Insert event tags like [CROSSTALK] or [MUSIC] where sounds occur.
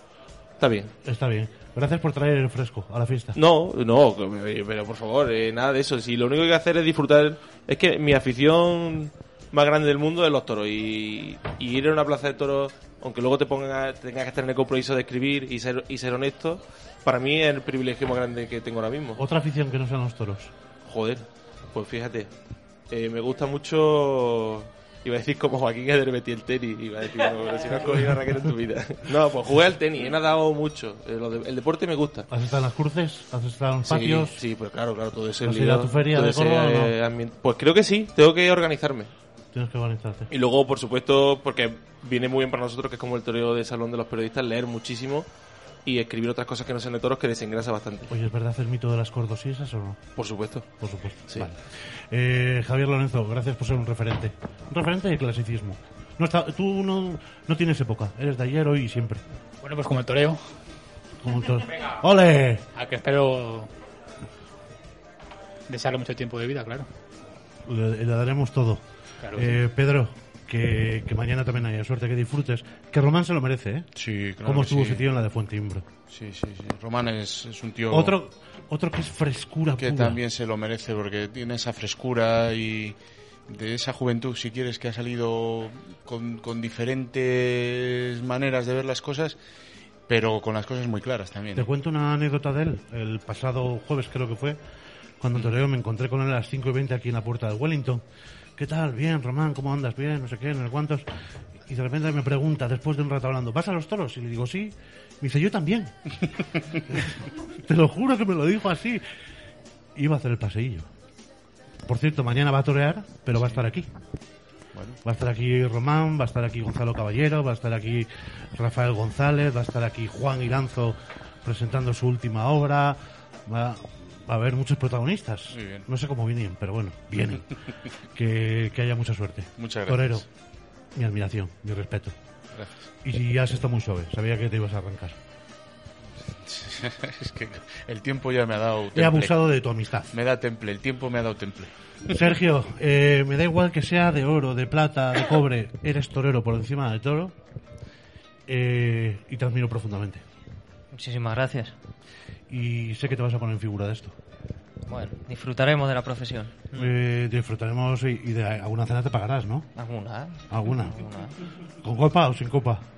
Está bien. Está bien. Gracias por traer el fresco a la fiesta. No, no, pero por favor, eh, nada de eso. Si lo único que hay que hacer es disfrutar. Es que mi afición más grande del mundo es los toros. Y, y ir a una plaza de toros, aunque luego te pongan a- tengas que tener el compromiso de escribir y ser, y ser honesto, para mí es el privilegio más grande que tengo ahora mismo. Otra afición que no sean los toros. Joder, pues fíjate. eh, me gusta mucho. Iba a decir como Joaquín Eder metí el tenis. Iba a decir, no, pero si no has cogido raqueta en tu vida. [LAUGHS] No, pues jugué al tenis, he nadado mucho. Eh, lo de- el deporte me gusta. ¿Has estado en las cruces? ¿Has estado en Sí, patios? Sí, pues claro, claro, todo ese ¿Vas a lío, ir a tu feria de Córdoba no? eh, ambien- Pues creo que sí, tengo que organizarme. Tienes que organizarte. Y luego, por supuesto, porque viene muy bien para nosotros, que es como el toreo de salón de los periodistas, leer muchísimo y escribir otras cosas que no sean de toros que desengrasa bastante. Oye, ¿es verdad el mito de las cordosisas o no? Por supuesto. Por supuesto. Sí. Vale. Eh, Javier Lorenzo, gracias por ser un referente. Un referente de clasicismo. No está, tú no, no tienes época, eres de ayer, hoy y siempre. Bueno, pues como el toreo, Como to- ¡Ole! a que espero desearle mucho tiempo de vida, claro. Le, le daremos todo. Claro, Eh, Pedro, que, que mañana también haya suerte, que disfrutes. Que Román se lo merece, ¿eh? Sí, claro. ¿Cómo que estuvo sí. ese tío en la de Fuenteimbro? Sí, sí, sí. Román es, es un tío Otro, otro que es frescura que pura. también se lo merece porque tiene esa frescura y de esa juventud, si quieres, que ha salido con, con diferentes maneras de ver las cosas, pero con las cosas muy claras también. Te cuento una anécdota de él. El pasado jueves creo que fue, cuando toreo me encontré con él a las 5 y 20 aquí en la puerta de Wellington. ¿Qué tal? Bien, Román, ¿cómo andas? Bien, no sé qué, no sé cuántos. Y de repente me pregunta, después de un rato hablando, ¿vas a los toros? Y le digo, sí. Me dice, yo también. [LAUGHS] Te lo juro que me lo dijo así. Iba a hacer el paseillo. Por cierto, mañana va a torear, pero va a estar aquí. Bueno. Va a estar aquí Román, va a estar aquí Gonzalo Caballero, va a estar aquí Rafael González, va a estar aquí Juan Iranzo presentando su última obra. Va, va a haber muchos protagonistas. Muy bien. No sé cómo vienen, pero bueno, vienen. [LAUGHS] que, que haya mucha suerte. Muchas gracias. Torero, mi admiración, mi respeto. Gracias. Y si has estado muy suave, sabía que te ibas a arrancar. [LAUGHS] es que el tiempo ya me ha dado temple. He abusado de tu amistad. Me da temple, el tiempo me ha dado temple. Sergio, eh, me da igual que sea de oro, de plata, de cobre. Eres torero por encima del toro. Eh, y te admiro profundamente. Muchísimas gracias. Y sé que te vas a poner en figura de esto. Bueno, disfrutaremos de la profesión. Eh, disfrutaremos y, y de alguna cena te pagarás, ¿no? ¿Alguna? ¿Alguna? ¿Alguna? ¿Con copa o sin copa?